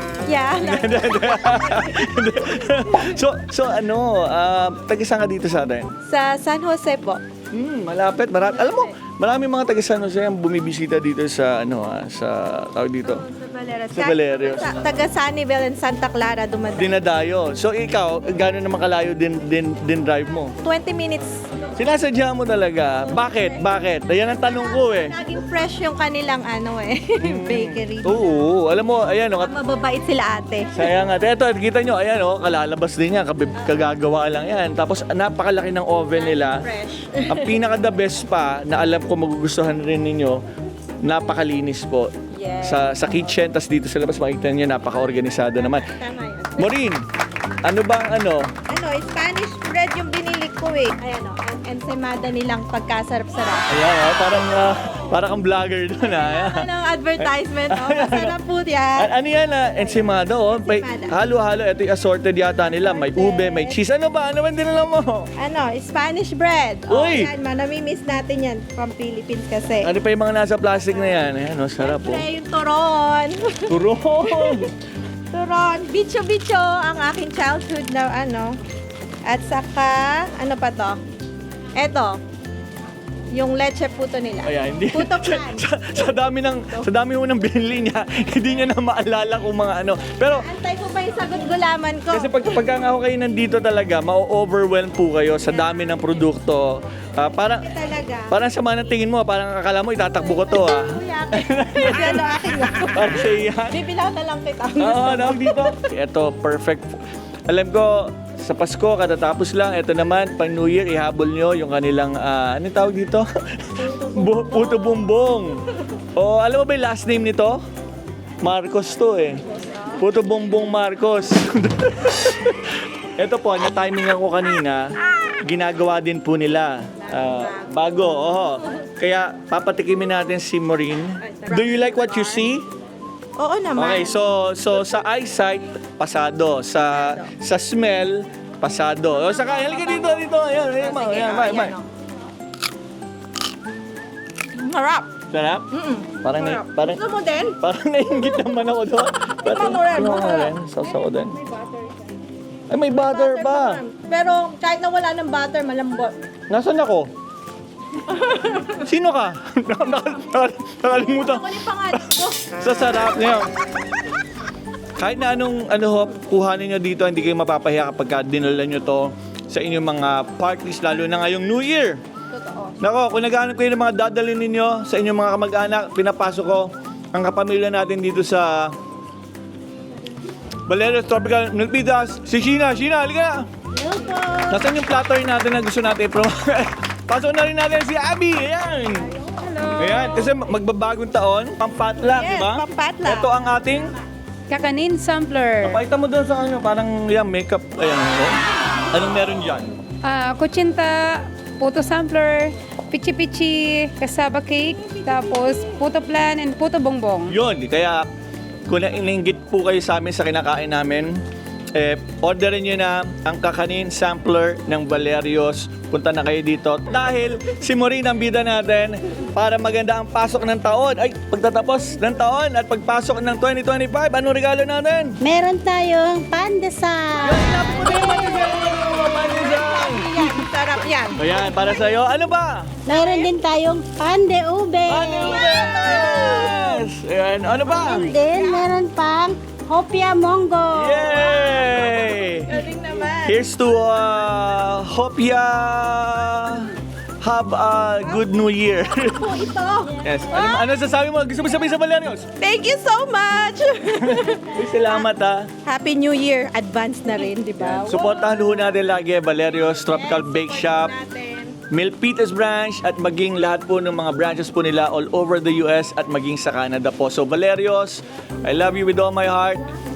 yeah. so, so ano, uh, taga-saan ka dito sa atin? sa San Jose po. Hmm, malapit. Marat alam mo, marami mga taga San Jose ang bumibisita dito sa, ano ah, sa, tawag dito, Sa Valerios. Sa Valerios. Sa, taga Sunnyvale and Santa Clara dumadaan. dinadayo. So ikaw, gano'n naman kalayo din, din, din drive mo? 20 minutes. Sinasadya mo talaga. Bakit? Bakit? Ayan ang tanong ko eh. Laging fresh yung kanilang ano eh, bakery. Oo, alam mo, ayan o, Mababait sila ate. Sayang nga. Ito, kita nyo, ayan o, kalalabas din yan, kabib- kagagawa lang yan. Tapos napakalaki ng oven nila. Fresh. Ang pinaka the best pa, na alam ko magugustuhan rin ninyo, napakalinis po. Yes. Sa sa kitchen, tas dito sa labas makikita niyo napaka-organisado naman. Tama yun. Maureen, ano bang ano? Ano, Spanish bread yung binili ko eh. Ayan o, ang ensaymada nilang pagkasarap-sarap. Ayan, oh, parang uh, parang kang vlogger doon ah. Anong advertisement? Oh, masarap po yan. A- ano yan ah? Ensimada oh. May halo-halo. Ito yung assorted yata nila. May ube, may cheese. Ano ba? Ano ba dinala mo? Ano, Spanish bread. Oh, Uy! yan, ma, namimiss natin yan from Philippines kasi. Ano pa yung mga nasa plastic na yan? Ayan, oh, sarap oh. Siyempre, yung turon. Turon! turon. Bicho-bicho ang aking childhood na ano. At saka, ano pa to? Eto. Yung leche puto nila. Ayan, hindi. Puto plan. sa, sa dami ng sa dami mo ng binili niya, hindi niya na maalala kung mga ano. Pero Antay ko pa yung sagot gulaman ko. kasi pag pagka nga ako kayo nandito talaga, ma-overwhelm po kayo sa dami ng produkto. Ah, parang Talaga. parang sama ng tingin mo, parang akala mo itatakbo ko to ah. Kuya, kasi ano akin. Parang siya yan. Bibilaw na lang kita. Oo, nawag dito. Ito, perfect. Alam ko, sa Pasko, katatapos lang, ito naman, pang New Year, ihabol nyo yung kanilang, ah, ano tawag dito? Bu- Puto bumbong. O, alam mo ba yung last name nito? Marcos to eh. Puto bumbong Marcos. ito po, na-timing ako kanina, ginagawa din po nila. Ah, bago, oho. Kaya papatikimin natin si Maureen. Do you like what you see? Oo naman. Okay, so so sa eyesight pasado, sa sa smell pasado. O saka halika dito dito. Ayan, ayan, ma, Sige, ayan, oh, ma, ayan, ma. oh. Harap. Sarap? Mm-mm. Parang na, Harap. parang Gusto mo din? parang nainggit naman ako doon. Ikaw mo rin, Ikaw mo rin. Sausaw ko din. May butter. Ay, may butter pa. Pero kahit na wala ng butter, malambot. Nasaan ako? Sino ka? Naka- naka- naka- Nakalimutan. Ako yung pangalan ko. Sa sarap niya. Kahit na anong ano ho, kuhanin nyo dito, hindi kayo mapapahiya kapag ka dinala nyo to sa inyong mga parties, lalo na ngayong New Year. Totoo. Nako, kung naghahanap kayo ng mga dadalhin ninyo sa inyong mga kamag-anak, pinapasok ko ang kapamilya natin dito sa Valerio Tropical Milpitas. Si Sheena, Sheena, halika na! Nasaan yung platter natin na gusto natin i Pasok na rin natin si Abby, ayan! Hello. Ayan, kasi magbabagong taon, pampatla, di Yes, ba? pampatla. Ito ang ating Kakanin sampler. Pakita mo doon sa ano, parang yan, makeup. Ayan, oh. Anong meron dyan? Ah, kutsinta, puto sampler, pichi-pichi, kasaba cake, tapos puto plan and puto bongbong. Yun, kaya kung nainggit po kayo sa amin sa kinakain namin, eh, orderin nyo na ang kakanin sampler ng Valerios. Punta na kayo dito. Dahil si Maureen ang bida natin para maganda ang pasok ng taon. Ay, pagtatapos ng taon at pagpasok ng 2025, anong regalo natin? Meron tayong pandesal. Yan, sarap yan. Ayan, para sa'yo. Ano ba? Meron din tayong pande ube. Ano ba? Yes! Ayan, ano ba? And then, meron pang hopia mongo. Yay! Here's to uh, hope ya have a good new year. po ito. yes. Ano, ano sasabi mo? Gusto mo sabihin sa Valerios? Thank you so much. Uy, salamat ha. Happy New Year. Advance na rin, di ba? Supportahan ho natin lagi Valerios Tropical Bake Shop, Milpitas branch at maging lahat po ng mga branches po nila all over the US at maging sa Canada po. So Valerios, I love you with all my heart.